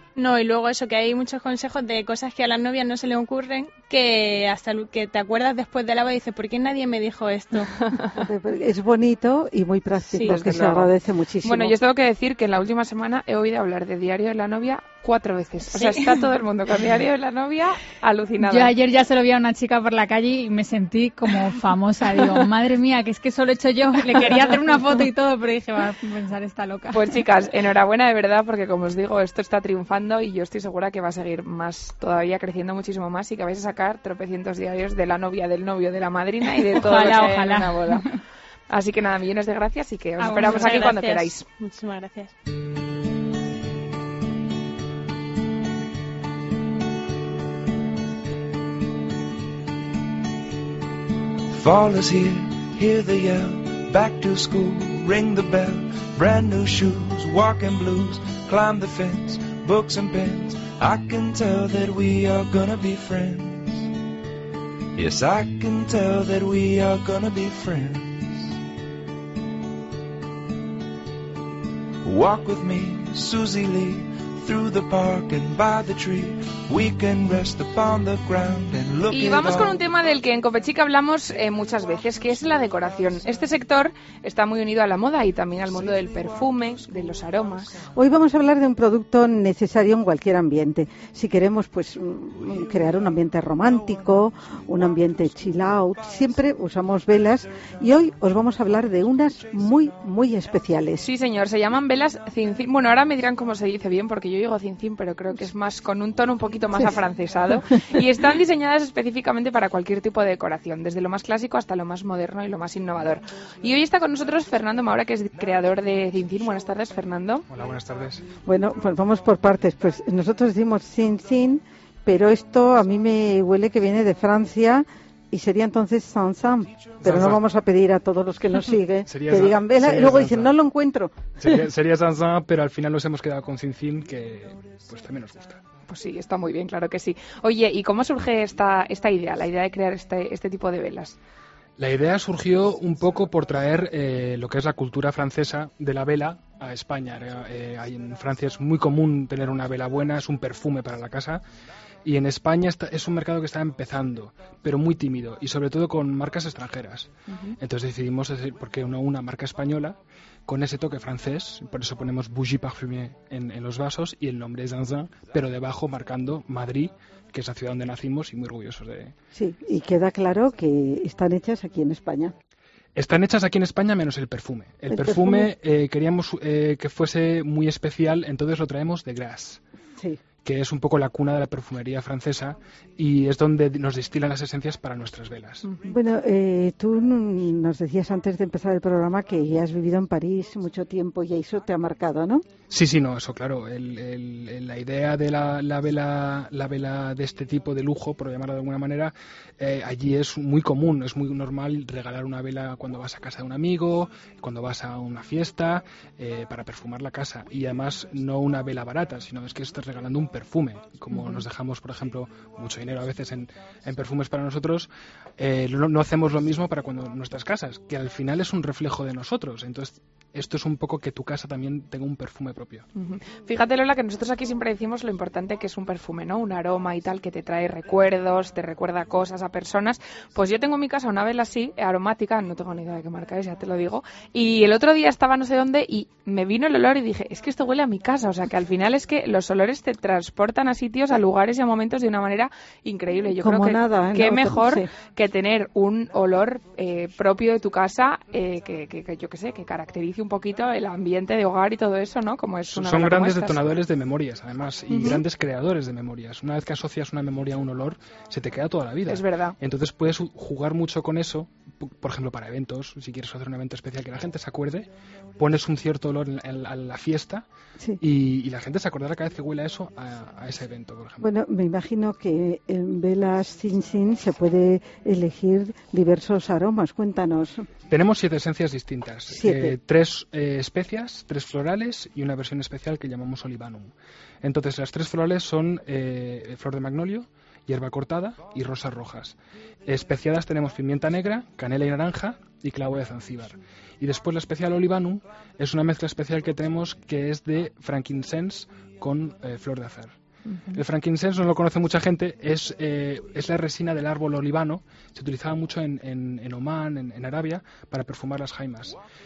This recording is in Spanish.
No, y luego eso, que hay muchos consejos de cosas que a las novias no se le ocurren, que hasta que te acuerdas después de la boda y dices, ¿por qué nadie me dijo esto? Es bonito y muy práctico, Sí. que Desde se luego. agradece muchísimo. Bueno, yo tengo que decir que en la última semana he oído hablar de Diario de la Novia cuatro veces. O sea, está todo el mundo con Diario de la Novia alucinado. Yo ayer ya se lo vi a una chica por la calle y me sentí como famosa. Digo, madre mía, que es que solo he hecho yo. Le quería hacer una foto y todo, pero dije, va a pensar esta loca. Pues chicas, enhorabuena de verdad, porque como os digo, esto está triunfando y yo estoy segura que va a seguir más, todavía creciendo muchísimo más y que vais a sacar tropecientos diarios de la novia, del novio, de la madrina y de todo Ojalá, lo que hay en ojalá. una boda. Así que nada, millones de gracias y que os ah, esperamos aquí gracias. cuando queráis. Muchísimas gracias. Fall is here, hear the yell. Back to school, ring the bell. Brand new shoes, walking blues. Climb the fence, books and pens. I can tell that we are gonna be friends. Yes, I can tell that we are gonna be friends. Walk with me, Susie Lee, through the park and by the tree. We can rest upon the ground and look Y at vamos con un tema del que en Copechic hablamos eh, muchas veces, que es la decoración. Este sector está muy unido a la moda y también al mundo del perfume, de los aromas. Hoy vamos a hablar de un producto necesario en cualquier ambiente. Si queremos pues mm, crear un ambiente romántico, un ambiente chill out, siempre usamos velas y hoy os vamos a hablar de unas muy muy especiales. Sí, señor, se llaman velas cincin. Bueno, ahora me dirán cómo se dice bien, porque yo digo cincin, pero creo que es más con un tono un poquito más afrancesado. Y están diseñadas específicamente para cualquier tipo de decoración, desde lo más clásico hasta lo más moderno y lo más innovador. Y hoy está con nosotros Fernando Maura, que es creador de cincin. Buenas tardes, Fernando. Hola, buenas tardes. Bueno, pues vamos por partes. Pues nosotros decimos sin, pero esto a mí me huele que viene de Francia y sería entonces Sansan. Pero no Sansan. vamos a pedir a todos los que nos siguen que San- digan vela y luego Sansan. dicen no lo encuentro. Sería, sería Sansan, pero al final nos hemos quedado con Cincin, que pues también nos gusta. Pues sí, está muy bien, claro que sí. Oye, ¿y cómo surge esta, esta idea, la idea de crear este, este tipo de velas? La idea surgió un poco por traer eh, lo que es la cultura francesa de la vela a España. Eh, en Francia es muy común tener una vela buena, es un perfume para la casa. Y en España está- es un mercado que está empezando, pero muy tímido, y sobre todo con marcas extranjeras. Entonces decidimos hacer, ¿por qué no una marca española con ese toque francés? Por eso ponemos Bougie Parfumée en, en los vasos y el nombre es Zanzin, pero debajo marcando Madrid, que es la ciudad donde nacimos y muy orgullosos de, Sí, y queda claro que están hechas aquí en España. están hechas aquí en España menos el perfume. El, El perfume, eh, queríamos eh, que fuese muy especial, entonces lo traemos de Grasse, Sí. Que es un poco la cuna de la perfumería francesa y es donde nos destilan las esencias para nuestras velas. Bueno, eh, tú nos decías antes de empezar el programa que ya has vivido en París mucho tiempo y eso te ha marcado, ¿no? Sí, sí, no, eso claro. El- el- la idea de la, la vela, la vela de este tipo de lujo, por llamarlo de alguna manera, eh, allí es muy común, es muy normal regalar una vela cuando vas a casa de un amigo, cuando vas a una fiesta, eh, para perfumar la casa. Y además no una vela barata, sino es que estás regalando un perfume. Como nos dejamos, por ejemplo, mucho dinero a veces en, en perfumes para nosotros, eh, no, no hacemos lo mismo para cuando nuestras casas, que al final es un reflejo de nosotros. Entonces, esto es un poco que tu casa también tenga un perfume propio. Fíjate, Lola, que nosotros aquí siempre decimos lo importante que es un perfume, ¿no? Un aroma y tal que te trae recuerdos, te recuerda cosas a personas. Pues yo tengo en mi casa una vela así, aromática, no tengo ni idea de qué marca es, ya te lo digo. Y el otro día estaba no sé dónde y me vino el olor y dije, es que esto huele a mi casa. O sea, que al final es que los olores te transportan a sitios, a lugares y a momentos de una manera increíble. Yo Como creo que nada, ¿eh? qué No, mejor sí. que tener un olor eh, propio de tu casa eh, que, que- que yo qué sé, que caracterice un poquito el ambiente de hogar y todo eso, ¿no? Como es Son una son como grandes detonadores de memorias, además, y grandes creadores de memorias. Una vez que asocias una memoria a un olor, se te queda toda la vida. Es verdad. Entonces puedes jugar mucho con eso, por ejemplo, para eventos. Si quieres hacer un evento especial que la gente se acuerde, pones un cierto olor en, la fiesta Sí. y, y la gente se acordará cada vez que huela eso a, a ese evento, por ejemplo. Bueno, me imagino que en velas Sin Sin se puede elegir diversos aromas. Cuéntanos. Tenemos siete esencias distintas. Siete. Eh, tres eh, especias, tres florales y una versión especial que llamamos olivanum. Entonces, las tres florales son eh, flor de magnolio, hierba cortada y rosas rojas. Especiadas tenemos pimienta negra, canela y naranja y clavo de zanzíbar. Y después la especial olivanum es una mezcla especial que tenemos que es de frankincense con flor de azar. El frankincense no lo conoce mucha gente, es, eh, es la resina del árbol olivano, se utilizaba mucho en, en, Omán, en, en Arabia, para perfumar las jaimas.